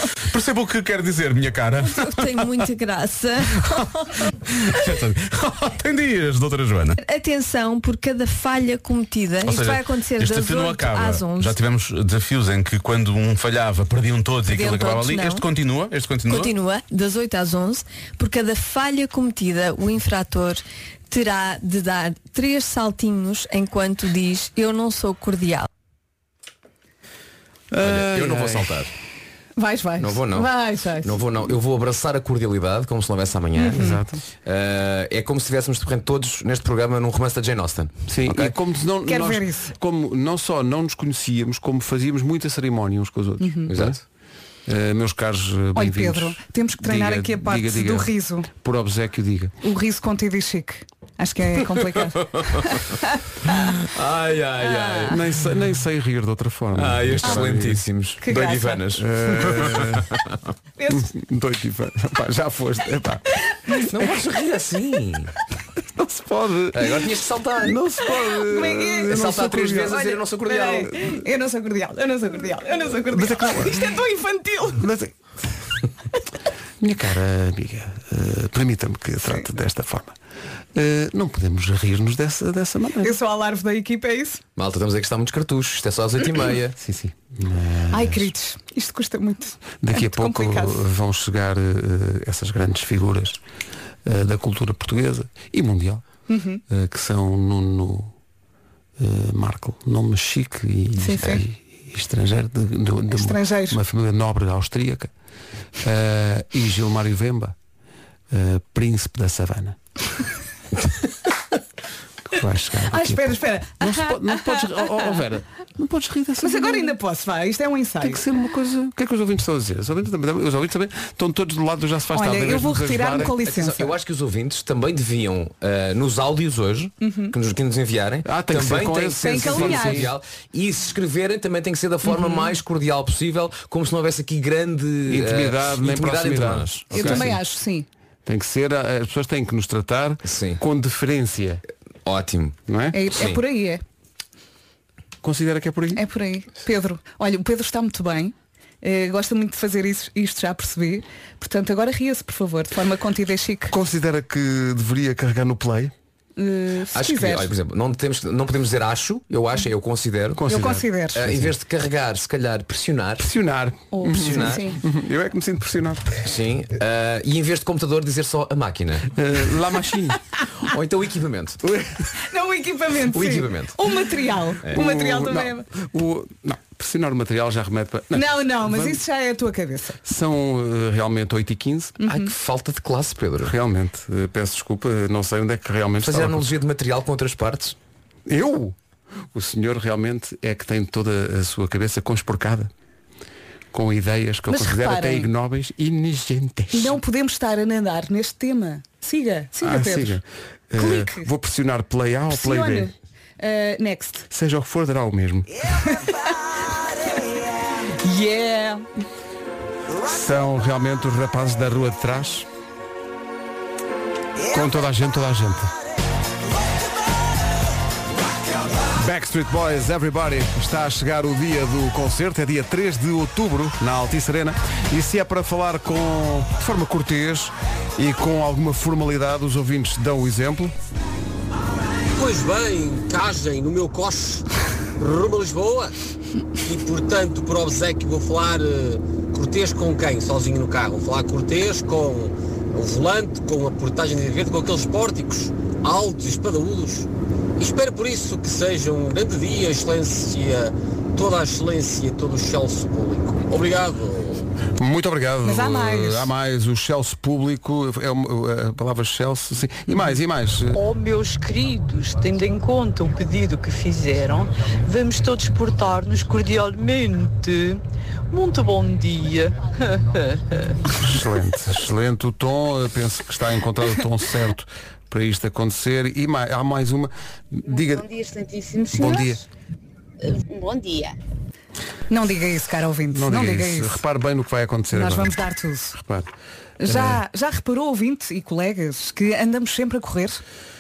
Percebo o que quer dizer, minha cara. Eu tenho muita graça. Já sabia. tem dias, doutora Joana. Atenção por cada falha cometida. Ou Isto seja, vai acontecer este das desafio não 8 acaba. às 11. Já tivemos desafios em que quando um falhava, perdiam todos e Perdiam aquilo acabava todos, ali. não. Este continua, este continua. Continua, das 8 às 11. Por cada falha cometida, o infrator terá de dar três saltinhos enquanto diz eu não sou cordial. Olha, eu não vou ai. saltar. Vais, vais. Não vou não. Vais, vais. Não vou não. Eu vou abraçar a cordialidade como se não houvesse amanhã. Uhum. Exato. Eh, é como se estivéssemos de repente todos neste programa num romance da Jane Austen. Sim, e como se não, Quero nós, ver como não só não nos conhecíamos, como fazíamos muita cerimónia uns com os outros. Uhum. não é? Exato. Eh, meus caros eh, Olha, bem-vindos. Pedro, temos que treinar Diga, aqui a parte diga, diga. do riso. Por obsequio, diga. O riso contido e chique. Acho que é complicado. ai, ai, Ah. ai. Nem sei, nem sei rir de outra forma. Ah, estes lentíssimos. Que Dois graça. divanas. Eh, Dois divanas. Pá, já foste. Epá. Não podes rir assim. Não se pode. Agora tinhas de saltar. Não se pode. Como é que é? Eu Saltar não sou três cordial. vezes a dizer Olha, eu não sou cordial. peraí. Eu não sou cordial, eu não sou cordial, eu não sou cordial. Isto é tão infantil. é- Minha cara amiga, eh, permita-me que a trate desta forma. Eh, não podemos rir-nos dessa, dessa maneira. Eu sou a larva da equipa, é isso? Malta, estamos a gastar muitos cartuchos. Isto é só às 8h30. Sim, sim. Eh, Ai, queridos, isto custa muito. Daqui É a pouco complicado. vão chegar eh, essas grandes figuras eh, da cultura portuguesa e mundial, Uhum. eh, que são Nuno eh, Marco, nome chique e, Sim, sim. e- e estrangeiro, de, de- de uma- Estrangeiro. Uma, família nobre austríaca, eh, e Gilmário Vemba, eh, príncipe da savana. que vai chegar Ah, daqui a espera, espera. Não se po- não podes- oh, oh, Vera, não podes rir dessa Mas agora maneira. ainda posso, vá, isto é um ensaio. Tem que ser uma coisa. O que é que os ouvintes estão a dizer? Os ouvintes também, os ouvintes também estão todos do lado do já se faz Olha, tarde. em eu vez de vou nos retirar-me ajudarem. com licença. Eu acho que os ouvintes também deviam, ah, nos áudios hoje, Uhum. que, nos, que nos enviarem, Ah, tem que também ser com tem que esse- ser Tem que de forma alinhar. cordial. E se escreverem também tem que ser da forma Uhum. mais cordial possível, como se não houvesse aqui grande ah, Intimidade, nem intimidade entre proximidade. nós. Eu Ok. também Sim. acho, sim. Tem que ser, eh, as pessoas têm que nos tratar com deferência. Ótimo. Não é? É, é por aí, é. Considera que é por aí? É por aí. Pedro, olha, o Pedro está muito bem. eh, gosta muito de fazer isso, isto já percebi. Portanto, agora ria-se, por favor, de forma contida e chique. Considera que deveria carregar no play? Eh, se Acho que, quiseres. olha, por exemplo, não, temos, não podemos dizer acho, eu acho, é eu considero. Considero. Eu considero. Ah, em vez de carregar, se calhar pressionar. Pressionar. Oh, pressionar. sim, Eu é que me sinto pressionado. Sim. ah, e em vez de computador dizer só a máquina. Ah, la machine. Ou então o equipamento. Não o equipamento. O sim. equipamento. O material. O material também não, é. o- não, pressionar o material já remete para. Não, não, mas Vamos- isso já é a tua cabeça. São eh, realmente 8 e 15 Uhum. Ai, que falta de classe, Pedro. Realmente, eh, peço desculpa, eh, não sei onde é que realmente Fazer estava. analogia de material com outras partes. Eu? O senhor realmente é que tem toda a sua cabeça consporcada. Com ideias que eu Mas considero até reparem. ignóbeis e inigentes. Não podemos estar a nadar neste tema. Siga, siga, Ah, Pedro. siga. Eh, Clique. vou pressionar play A ou play Pressione. B. Eh, next. Seja o que for, dará o mesmo. Yeah. São realmente os rapazes da rua de trás. Com toda a gente, toda a gente. Backstreet Boys, everybody, está a chegar o dia do concerto, é dia 3 de outubro, na Altice Arena, e se é para falar com, de forma cortês e com alguma formalidade, os ouvintes dão o exemplo. Pois bem, casem no meu coche rumo a Lisboa e portanto por obsequio vou falar eh, cortês com quem? Sozinho no carro. Vou falar cortês com o volante, com a portagem de direita, com aqueles pórticos altos e espadaúdos. E espero por isso que seja um grande dia, excelência, toda a excelência, todo o excelso público. Obrigado. Muito obrigado. Mas há mais. Há mais, o Chelsea público, é uma- a palavra Chelsea, sim. E mais, e mais. Oh meus queridos, tendo em conta o pedido que fizeram, vamos todos portar-nos cordialmente. Muito bom dia. Excelente, excelente o tom. Eu penso que está a encontrar o tom certo para isto acontecer. E mais, há mais uma. Diga. Bom dia, excelentíssimos Bom senhores. dia. Um bom dia. Não diga isso, cara ouvinte. Não, diga, isso. Repare bem no que vai acontecer Nós agora. É vamos dar tudo. Repare. Já, já reparou, ouvinte e colegas, que andamos sempre a correr?